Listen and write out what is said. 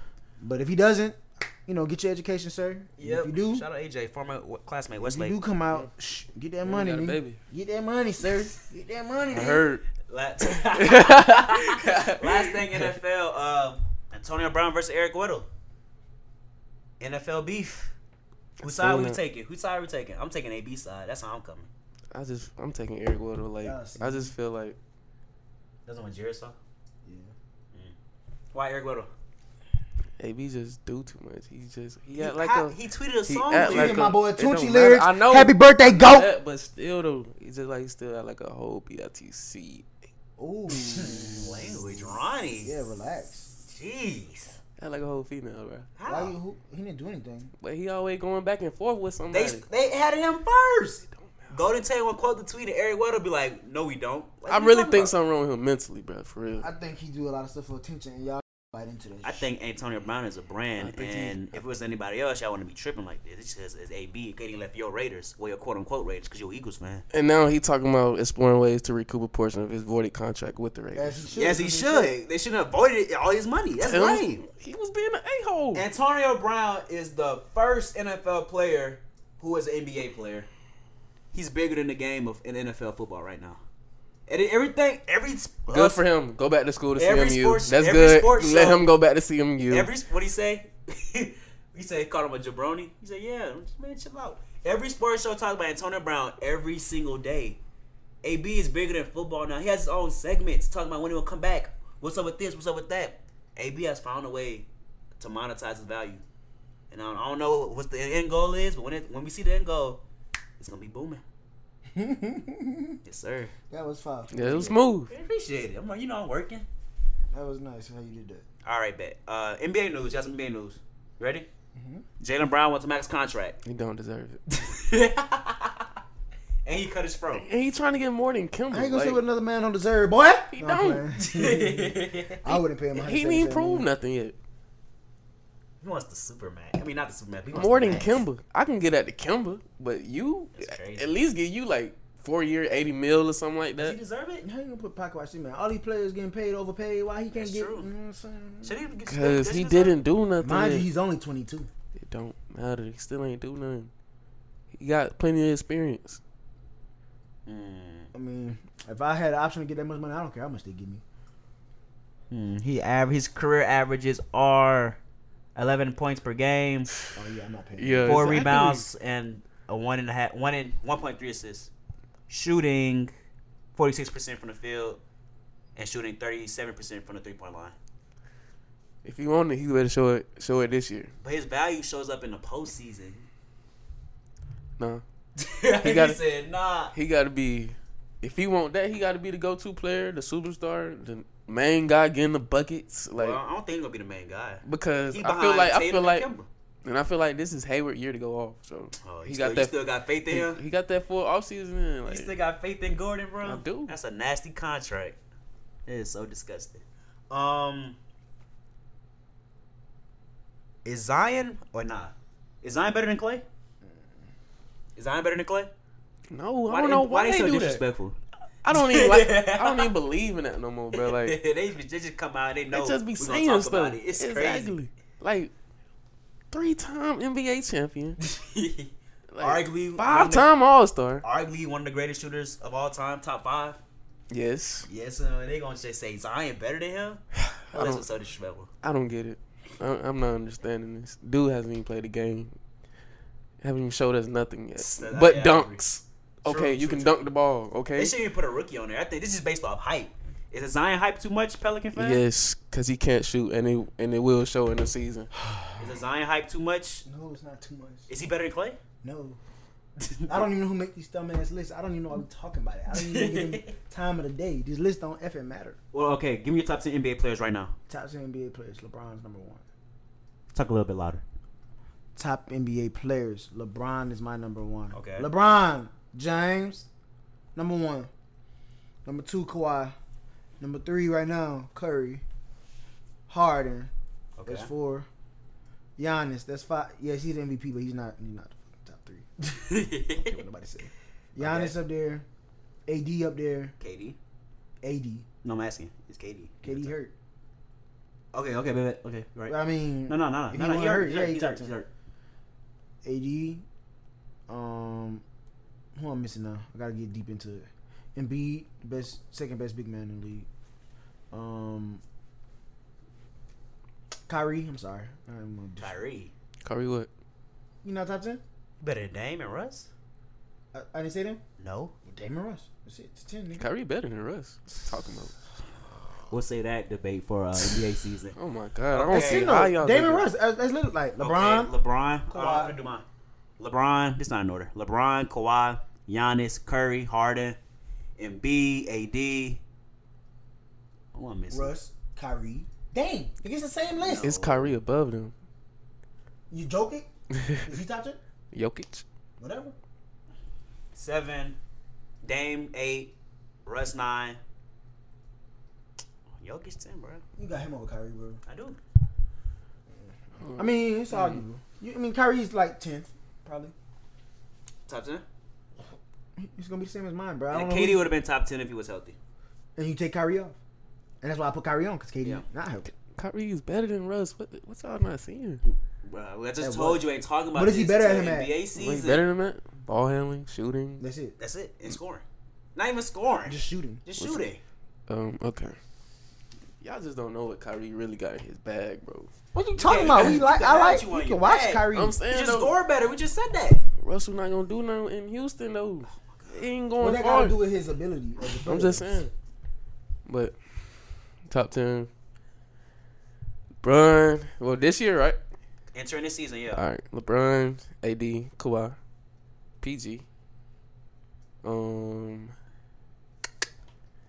But if he doesn't, you know, get your education, sir. Yeah. If you do, shout out AJ, former w- classmate if you Westlake. do come out, shh, get that money, got a nigga. baby. Get that money, sir. Get that money. I nigga. heard. Last, last thing NFL, uh, Antonio Brown versus Eric Weddle. NFL beef. Who side we seen it. taking? Who side we taking? I'm taking AB side. That's how I'm coming. I just I'm taking Eric Weddle. Like Yeah, I see. I just feel like Doesn't want Jared song. Mm. Why Eric Weddle? AB just do too much. He just he, He, got like how- a he tweeted a he song. act with- like Even my a- boy it don't Tunchi matter. lyrics. I know. Happy birthday, Yeah, goat. but still though, he just like he still got like a whole BITC. Ooh, language, Ronnie. yeah, relax. Jeez. Got like a whole female, bro. Why you? How? Who, he didn't do anything. But he always going back and forth with They somebody. they had him first. Golden Tate will quote the tweet, and Eric Weddle be like, "No, we don't." Like, I what you really talking think about? something wrong with him mentally, bro. For real. I think he do a lot of stuff for attention, and y'all bite into that. I think Antonio Brown is a I brand, think he- and if it was anybody else, y'all wouldn't be tripping like this. It's just it's AB getting left for your Raiders, well, your quote unquote Raiders, because you're an Eagles fan. And now he talking about exploring ways to recoup a portion of his voided contract with the As Raiders. he should. Yes, he should. They shouldn't have avoided all his money. That's Tell him lame. He was being an a hole. Antonio Brown is the first NFL player who is an NBA player. He's bigger than the game of in NFL football right now. And everything, every Good for him. Go back to school to every CMU. sports- That's every good. sports Let show- him go back to CMU. Every what he say? he said he called him a jabroni. He said, "Yeah, man, chill out." Every sports show talks about Antonio Brown every single day. AB is bigger than football now. He has his own segments talking about when he will come back. What's up with this? What's up with that? AB has found a way to monetize his value, and I don't, I don't know what the end goal is, but when it, when we see the end goal, it's gonna be booming. yes, sir. That was fine. yeah, it was smooth. I appreciate it. I'm like, you know, I'm working. That was nice how you did that. All right, bet. Uh, NBA news. Y'all some NBA news. You ready? Mm-hmm. Jalen Brown wants a max contract. He don't deserve it. and he cut his throat. And he trying to get more than Kimball. I ain't gonna like, say what another man don't deserve, boy. He No, I'm don't. playing. he I wouldn't pay him. he didn't even prove nothing yet. wants the Superman. I mean, not the Superman. He wants More the than max. Kimba. I can get at the Kimba, but you That's crazy. at least get you like four year, eighty mil or something like Does he that. deserve it? How you gonna put pocket watch this man? All these players getting paid overpaid. Why he can't That's get? true. You know what I'm saying? Should he get- Cause does he deserve didn't do nothing. Mind you, yet. he's only 22. It don't matter. He still ain't do nothing. He got plenty of experience. it? Mm. I mean, if I had the option to get that much money, I don't care how much they give me. Mm. He aver- his career averages are 11 points per game, Oh yeah, I'm not paying. Yeah, four rebounds, and a one and a half, one and 1.3 assists. Shooting 46% from the field and shooting 37% from the three point line. If he wanted, he better show it. Show it this year. But his value shows up in the postseason. No, he gotta- said, "Nah." he got to be. If he want that, he got to be the go to player, the superstar, the main guy getting the buckets. Like Well, I don't think he's gonna be the main guy. because He I behind feel like I Tatum feel and like Kemba. and I feel like this is Hayward year to go off. So Oh, he you still, got you that. still got faith in He, him. he got that full offseason. in, You Like, still got faith in Gordon, bro. I do. That's a nasty contract. It is so disgusting. Um, is Zion or not? Is Zion better than Clay? Is Zion better than Clay? no, I don't know why, they, so do that. disrespectful? I don't even like. I don't even believe in that no more, bro. Like they, they just come out. They know. They just be we gonna saying talk stuff. About it. It's exactly. Like three time NBA champion, crazy. like, Arguably one five of the- time All Star. arguably one of the greatest shooters of all time, top five. Yes, Yes, uh, they gonna just say Zion better than him. I Oh, this don't- is so disrespectful. I don't get it. I, I'm not understanding this. Dude hasn't even played the game. Haven't even showed us nothing yet. So, But yeah, I agree. dunks. True, Okay, you true, can true. dunk the ball. Okay. They shouldn't even put a rookie on there. I think this is based off hype. Is the Zion hype too much, Pelican fan? Yes, because he can't shoot, and it and it will show in the season. Is the Zion hype too much? No, it's not too much. Is he better than Clay? No. I don't even know who make these dumb ass lists. I don't even know why we talking about it. I don't even give them time of the day. These lists don't effing matter. Well, okay. Give me your top ten NBA players right now. Top 10 NBA players. LeBron's number one. Talk a little bit louder. Top NBA players. LeBron is my number one. Okay. LeBron James, number one. Number two, Kawhi. Number three, right now, Curry. Harden. Okay. That's four. Giannis. That's five. Yes, he's the MVP, but he's not. He's not the top three. That's what nobody said. Giannis up there, AD up there, KD. AD. No, I'm asking. It's KD. KD hurt. Okay. Okay. Baby. Okay. Right. I mean, No. No. No. If No. he No. wasn't He hurt. hurt, He's yeah, hurt. he He's top hurt. He's ten. hurt. AD. Um, who I'm missing now? I gotta get deep into it. Embiid, best, second best big man in the league. Um, Kyrie. I'm sorry. I'm gonna dis- Kyrie. Kyrie, what? You know top ten? Better than Dame and Russ? I, I didn't say them. No. Damon Russ. That's it. It's ten. Nigga. Kyrie better than Russ. What's he talking about? We'll say that debate for uh, NBA season. Oh my god, I don't It's see ten, how though. y'all. Damon niggas- Russ. That's, that's literally like LeBron. Okay, LeBron, Kawhi. Kawhi, Kawhi. LeBron. This not in order. LeBron, Kawhi, Giannis, Curry, Harden, Embiid, AD. Oh, I'm missing. Russ, Kyrie, Dame. It gets the same list. Is Kyrie above them? You joking? Is he top ten? Jokic. Whatever. Seven, Dame eight, Russ nine. Jokic ten, bro. You got him over Kyrie, bro. I do. I mean, it's arguable. You, I mean, Kyrie's like tenth, probably. Top ten. It's gonna be the same as mine, bro. I don't And know KD who- would have been top ten if he was healthy. and you take Kyrie off, and that's why I put Kyrie on because KD Yeah. not healthy. Kyrie is better than Russ. What, what's y'all not seeing? Bro, I just At told what? you ain't talking about. What is he this better at till him at? NBA Wait, season. better than that? Ball handling, shooting. That's it. That's it. And scoring. Not even scoring. Just shooting. Just shooting. Um, okay. Y'all just don't know what Kyrie really got in his bag, bro. What you talking Yeah, about? you We can like. I have like. you We on can your watch back. Kyrie. I'm You saying just though, score better. We just said that. Russell not gonna do nothing in Houston though. He ain't What going that got far. to do with his ability? as a I'm player? just saying. But top ten, LeBron. Well, this year, right? Entering the season, yeah. All right, LeBron, AD, Kawhi, PG. Um,